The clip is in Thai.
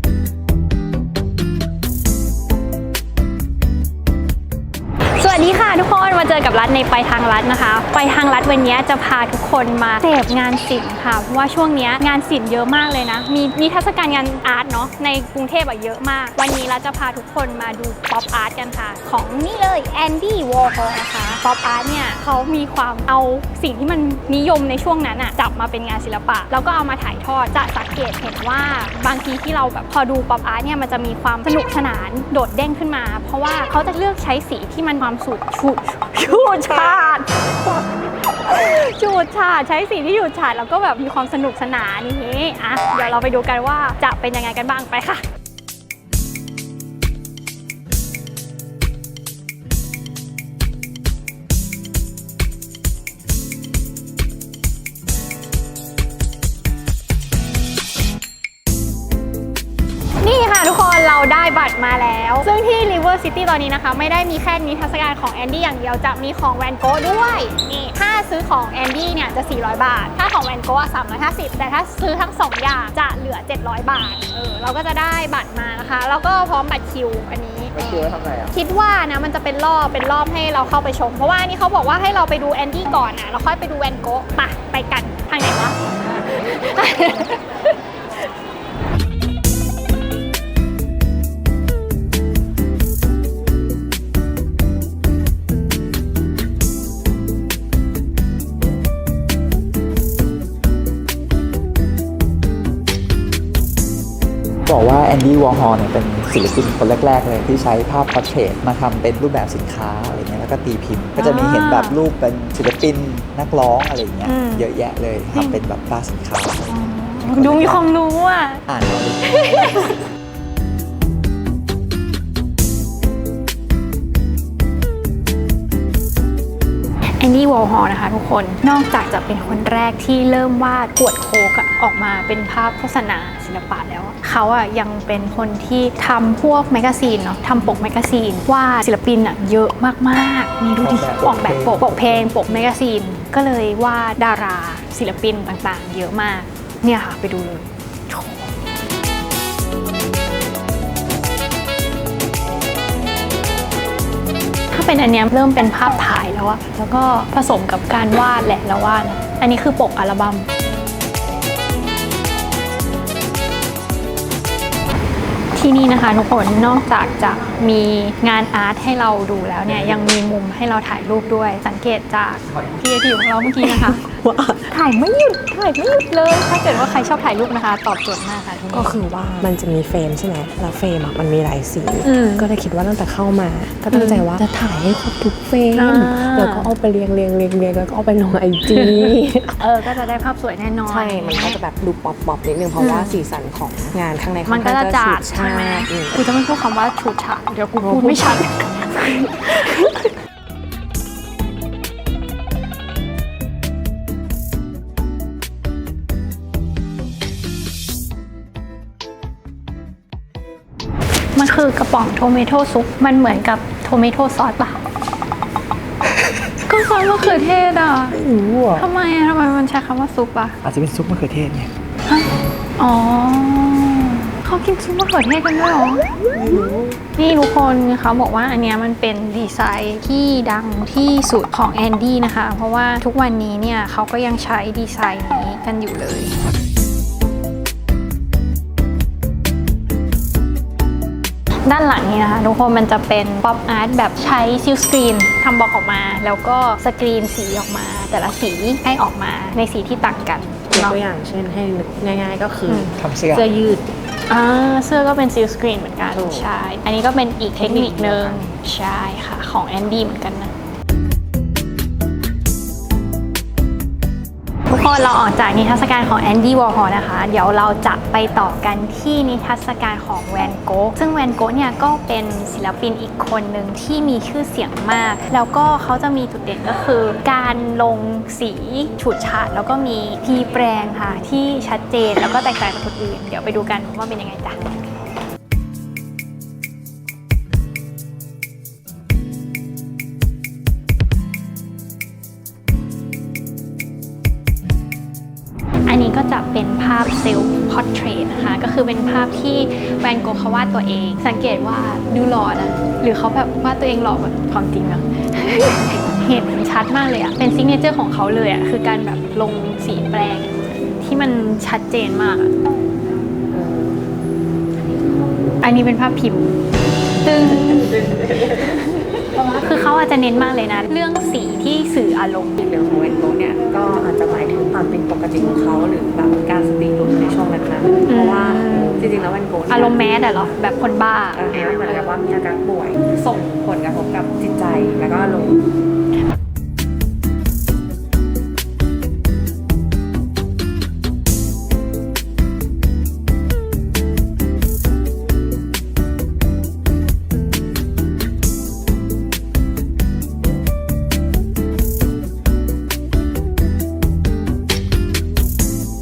เจอกับรัฐในไปทางรัฐนะคะ ไปทางรัฐวันนี้จะพาทุกคนมาเสพงานศิลป์ค่ะเพราะว่าช่วงนี้งานศิลป์เยอะมากเลยนะ มีนิทรรศการงานอาร์ตเนาะในกรุงเทพอะเยอะมาก วันนี้เรัฐจะพาทุกคนมาดูป๊อปอาร์ตกันค่ะ ของนี่เลยแอนดี้วอร์ฮอนะคะป๊อปอาร์ตเนี่ยเขามีความเอาสิ่งที่มันนิยมในช่วงนั้นอะจับมาเป็นงานศิลปะ แล้วก็เอามาถ่ายทอดจะสังเกตเห็นว่าบางทีที่เราแบบพอดูป๊อปอาร์ตเนี่ยมันจะมีความสนุกสนานโดดเด้งขึ้นมา เพราะว่าเขาจะเลือกใช้สีที่มันความสุดชุดชูดชาดจูดฉาดใช้สีที่หยุดฉาดแล้วก็แบบมีความสนุกสนานนี้อะเดี๋ยวเราไปดูกันว่าจะเป็นยังไงกันบ้างไปค่ะ ซึ่งที่ River City ตอนนี้นะคะ ไม่ได้มีแค่นิทรรศการของแอนดี้อย่างเดียวจะมีของแวนโก้ด้วยนี่ถ้าซื้อของแอนดี้เนี่ยจะ 400 บาท ถ้าของแวนโก้อะ350แต่ถ้าซื้อทั้ง 2 อย่างจะเหลือ 700 บาทเออเราก็จะได้บัตรมานะคะ แล้วก็พร้อมบัตรคิวอันนี้ก็คือว่าทำไรอะ คิดว่านะมันจะเป็นรอบเป็นรอบให้เราเข้าไปชม เพราะว่านี่เขาบอกว่าให้เราไปดูแอนดี้ก่อนนะแล้วค่อยไปดูแวนโก้ไปะไปกันทางไหนวะ บอกว่าแอนดี้วอร์ฮอลเนี่ยเป็นศิลปินคนแรก ๆ เลยที่ใช้ภาพพอร์เทรตมาทำเป็นรูปแบบสินค้าอะไรเงี้ยแล้วก็ตีพิมพ์ ก็จะมีเห็นแบบรูปเป็นศิลปินนักร้องอะไรเงี้ยอืมเยอะแยะเลยทำเป็นแบบตราสินค้าดูมีความรู้อะอ่านเอาดิแอนดี้วอลฮอลนะคะทุกคน นอกจากจะเป็นคนแรกที่เริ่มวาดขวดโคกอะออกมาเป็นภาพโฆษณาศิลปะแล้วอะ เขาอะยังเป็นคนที่ทำพวกแมกกาซีนเนาะทำปกแมกกาซีนวาดศิลปินอะเยอะมากๆ มีดูดิออกแบบปกปกเพลงปกแมกกาซีน ก็เลยวาดดาราศิลปินต่างๆ เยอะมาก เนี่ยค่ะไปดูเลยถ้าเป็นอันเนี้ยเริ่มเป็นภาพถ่ายแล้วอะแล้วก็ผสมกับการวาดแหละแล้ววาดนะอันนี้คือปกอัลบั้ม ที่นี่นะคะทุกคนนอกจากจะมีงานอาร์ตให้เราดูแล้วเนี่ยยังมีมุมให้เราถ่ายรูปด้วยสังเกตจากพี่ที่อยู่ของเราเมื่อกี้นะคะ ถ่ายไม่หยุดถ่ายไม่หยุดเลย ถ้าเกิดว่าใครชอบถ่ายรูปนะคะ ตอบโจทย์มากค่ะที่นี่ก็คือว่ามันจะมีเฟรมใช่ไหมแล้วเฟรมอะมันมีหลายสีอืมก็เลยคิดว่าตั้งแต่เข้ามา ก็ตั้งใจว่าจะถ่ายให้ครบทุกเฟรมอ่าแล้วก็เอาไปเรียงเรียงเรียงเรียงแล้วก็เอาไปลงไอจีเออก็จะได้ภาพสวยแน่นอนใช่มันก็จะแบบดูป๊อปป๊อปนิดนึงเพราะว่าสีสันของงานข้างในมันก็จะจัดใช่ใช่ไหมอืมกูจะไม่พูดคำว่าชุดฉาดเดี๋ยวกูพูดไม่ชัด โทเมโต้ซุปมันเหมือนกับโทเมโต้ซอสป่ะก็ซอสมะเขือเทศอะไม่รู้อะทำไมอะทำไมมันใช้คำว่าซุปอะอาจจะเป็นซุปมะเขือเทศไงอ๋อเขากินซุปมะเขือเทศกันด้วยเหรอ นี่ทุกคนเขาบอกว่าอันเนี้ยมันเป็นดีไซน์ที่ดังที่สุดของแอนดี้นะคะ เพราะว่าทุกวันนี้เนี่ยเขาก็ยังใช้ดีไซน์นี้กันอยู่เลย ด้านหลังนี้นะคะ ทุกคนมันจะเป็นป๊อปอาร์ตแบบใช้ซิลสกรีนทำบล็อกออกมา แล้วก็สกรีนสีออกมา แต่ละสีให้ออกมาในสีที่ต่างกันยกเนาะตัวอย่างเช่นให้นึกง่าย ๆ ก็คืออทำเสื้อ เสื้อยืด อ่าเสื้อก็เป็นซิลสกรีนเหมือนกันถูก ใช่ อันนี้ก็เป็นอีกเทคนิคหนึ่งใช่ค่ะ ของแอนดี้เหมือนกันนะ คคนเราออกจากนิทรรศการของแอนดี้วอร์ฮอลนะคะ เดี๋ยวเราจะไปต่อกันที่นิทรรศการของแวนโกะซึ่งแวนโกะเนี่ยก็เป็นศิลปินอีกคนหนึ่งที่มีชื่อเสียงมาก แล้วก็เขาจะมีจุดเด่นก็คือ การลงสีฉูดฉาดแล้วก็มีทีแปรงค่ะที่ชัดเจนแล้วก็แตกต่างจากคนอื่น เดี๋ยวไปดูกันว่าเป็นยังไงจ้ะ เป็นภาพเซลฟ์พอร์เทรตนะคะ ก็คือเป็นภาพที่แวนโกเขาวาดตัวเอง สังเกตว่าดูหล่อนะหรือเขาแบบวาดตัวเองหล่อกว่าความจริงเนะเห็นชัดมากเลยอะเป็นซิกเนเจอร์ของเขาเลยอะคือการแบบลงสีแปลงที่มันชัดเจนมาก อันนี้เป็นภาพพิมพ์ตึงคือเขาอาจจะเน้นมากเลยนะ เรื่องสี สื่ออารมณ์เรื่องของเวนโกะเนี่ยก็อาจจะหมายถึงความเป็นปกติของเขาหรือแบบการสติหลุดในช่วงนั้นๆเพราะว่าจริงๆแล้วเวนโกะเนี่ยอารมณ์แมสอะเหรอแบบคนบ้าเออเหมือนกับว่ามีอาการป่วยส่งผลกระทบกับจิตใจแล้วก็อารมณ์